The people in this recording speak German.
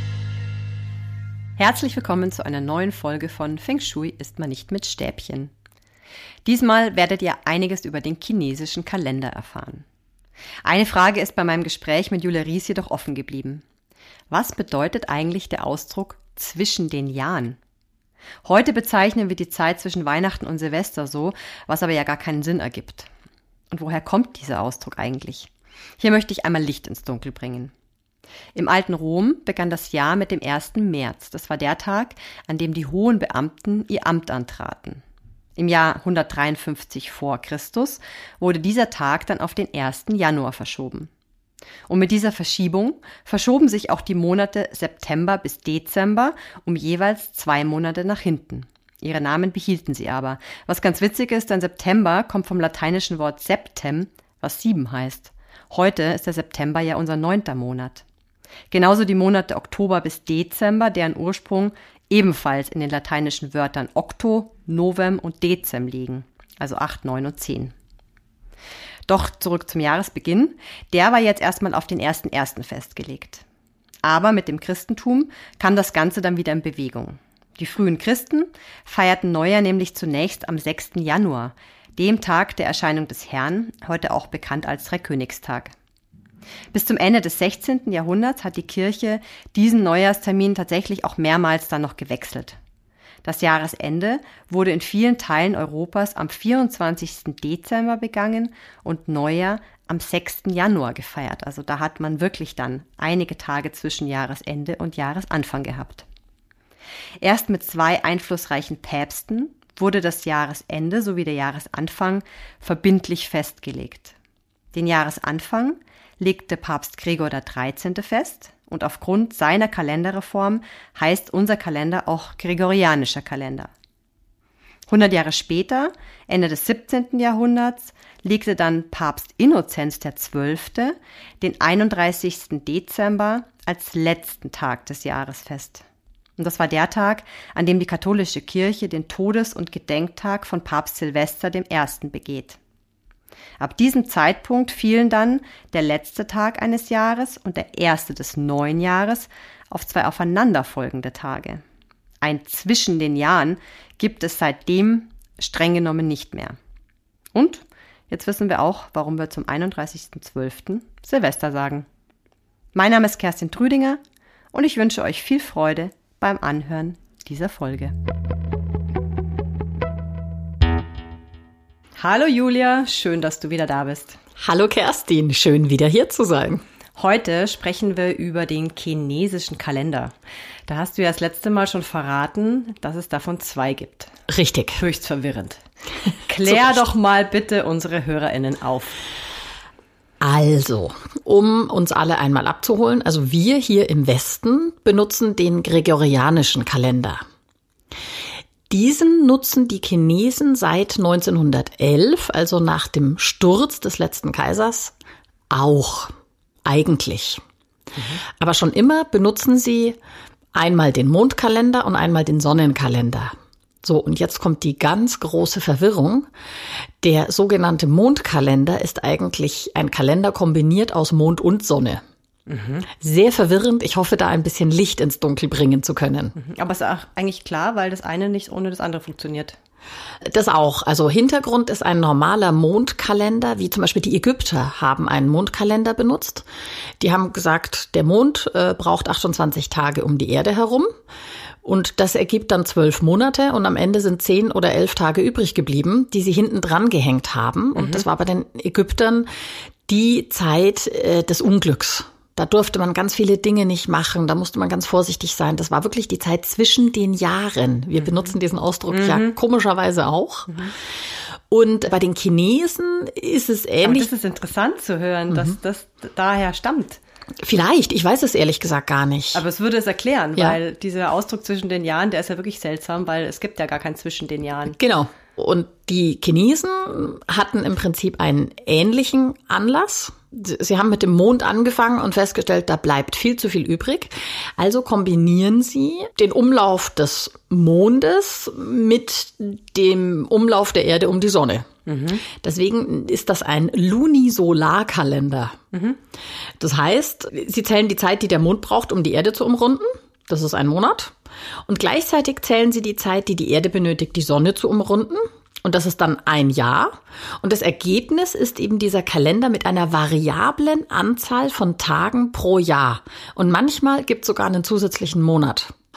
Herzlich willkommen zu einer neuen Folge von Feng Shui ist man nicht mit Stäbchen. Diesmal werdet ihr einiges über den chinesischen Kalender erfahren. Eine Frage ist bei meinem Gespräch mit Julia Ries jedoch offen geblieben. Was bedeutet eigentlich der Ausdruck zwischen den Jahren? Heute bezeichnen wir die Zeit zwischen Weihnachten und Silvester so, was aber ja gar keinen Sinn ergibt. Und woher kommt dieser Ausdruck eigentlich? Hier möchte ich einmal Licht ins Dunkel bringen. Im alten Rom begann das Jahr mit dem 1. März. Das war der Tag, an dem die hohen Beamten ihr Amt antraten. Im Jahr 153 vor Christus wurde dieser Tag dann auf den 1. Januar verschoben. Und mit dieser Verschiebung verschoben sich auch die Monate September bis Dezember um jeweils zwei Monate nach hinten. Ihre Namen behielten sie aber. Was ganz witzig ist, denn September kommt vom lateinischen Wort septem, was sieben heißt. Heute ist der September ja unser neunter Monat. Genauso die Monate Oktober bis Dezember, deren Ursprung ebenfalls in den lateinischen Wörtern Octo, Novem und Dezem liegen, also 8, 9 und 10. Doch zurück zum Jahresbeginn, der war jetzt erstmal auf den 1.1. festgelegt. Aber mit dem Christentum kam das Ganze dann wieder in Bewegung. Die frühen Christen feierten Neujahr nämlich zunächst am 6. Januar, dem Tag der Erscheinung des Herrn, heute auch bekannt als Dreikönigstag. Bis zum Ende des 16. Jahrhunderts hat die Kirche diesen Neujahrstermin tatsächlich auch mehrmals dann noch gewechselt. Das Jahresende wurde in vielen Teilen Europas am 24. Dezember begangen und Neujahr am 6. Januar gefeiert. Also da hat man wirklich dann einige Tage zwischen Jahresende und Jahresanfang gehabt. Erst mit zwei einflussreichen Päpsten wurde das Jahresende sowie der Jahresanfang verbindlich festgelegt. Den Jahresanfang legte Papst Gregor XIII. fest und aufgrund seiner Kalenderreform heißt unser Kalender auch gregorianischer Kalender. 100 Jahre später, Ende des 17. Jahrhunderts, legte dann Papst Innozenz XII. den 31. Dezember als letzten Tag des Jahres fest. Und das war der Tag, an dem die katholische Kirche den Todes- und Gedenktag von Papst Silvester I. begeht. Ab diesem Zeitpunkt fielen dann der letzte Tag eines Jahres und der erste des neuen Jahres auf zwei aufeinanderfolgende Tage. Ein zwischen den Jahren gibt es seitdem streng genommen nicht mehr. Und jetzt wissen wir auch, warum wir zum 31.12. Silvester sagen. Mein Name ist Kerstin Trüdinger und ich wünsche euch viel Freude beim Anhören dieser Folge. Hallo Julia, schön, dass du wieder da bist. Hallo Kerstin, schön wieder hier zu sein. Heute sprechen wir über den chinesischen Kalender. Da hast du ja das letzte Mal schon verraten, dass es davon zwei gibt. Richtig. Höchst verwirrend. Klär doch mal bitte unsere HörerInnen auf. Also, um uns alle einmal abzuholen, also wir hier im Westen benutzen den gregorianischen Kalender. Diesen nutzen die Chinesen seit 1911, also nach dem Sturz des letzten Kaisers, auch eigentlich. Mhm. Aber schon immer benutzen sie einmal den Mondkalender und einmal den Sonnenkalender. So, und jetzt kommt die ganz große Verwirrung. Der sogenannte Mondkalender ist eigentlich ein Kalender kombiniert aus Mond und Sonne. Mhm. Sehr verwirrend. Ich hoffe, da ein bisschen Licht ins Dunkel bringen zu können. Mhm. Aber es ist auch eigentlich klar, weil das eine nicht ohne das andere funktioniert. Das auch. Also Hintergrund ist ein normaler Mondkalender, wie zum Beispiel die Ägypter haben einen Mondkalender benutzt. Die haben gesagt, der Mond äh, braucht 28 Tage um die Erde herum. Und das ergibt dann zwölf Monate und am Ende sind zehn oder elf Tage übrig geblieben, die sie hinten dran gehängt haben. Und mhm. das war bei den Ägyptern die Zeit äh, des Unglücks. Da durfte man ganz viele Dinge nicht machen, da musste man ganz vorsichtig sein. Das war wirklich die Zeit zwischen den Jahren. Wir mhm. benutzen diesen Ausdruck mhm. ja komischerweise auch. Mhm. Und bei den Chinesen ist es ähnlich. Aber das ist interessant zu hören, dass mhm. das daher stammt. Vielleicht, ich weiß es ehrlich gesagt gar nicht. Aber es würde es erklären, ja. weil dieser Ausdruck zwischen den Jahren, der ist ja wirklich seltsam, weil es gibt ja gar keinen zwischen den Jahren. Genau. Und die Chinesen hatten im Prinzip einen ähnlichen Anlass. Sie haben mit dem Mond angefangen und festgestellt, da bleibt viel zu viel übrig. Also kombinieren sie den Umlauf des Mondes mit dem Umlauf der Erde um die Sonne. Mhm. Deswegen ist das ein Lunisolarkalender. Mhm. Das heißt, sie zählen die Zeit, die der Mond braucht, um die Erde zu umrunden. Das ist ein Monat. Und gleichzeitig zählen sie die Zeit, die die Erde benötigt, die Sonne zu umrunden. Und das ist dann ein Jahr. Und das Ergebnis ist eben dieser Kalender mit einer variablen Anzahl von Tagen pro Jahr. Und manchmal gibt es sogar einen zusätzlichen Monat.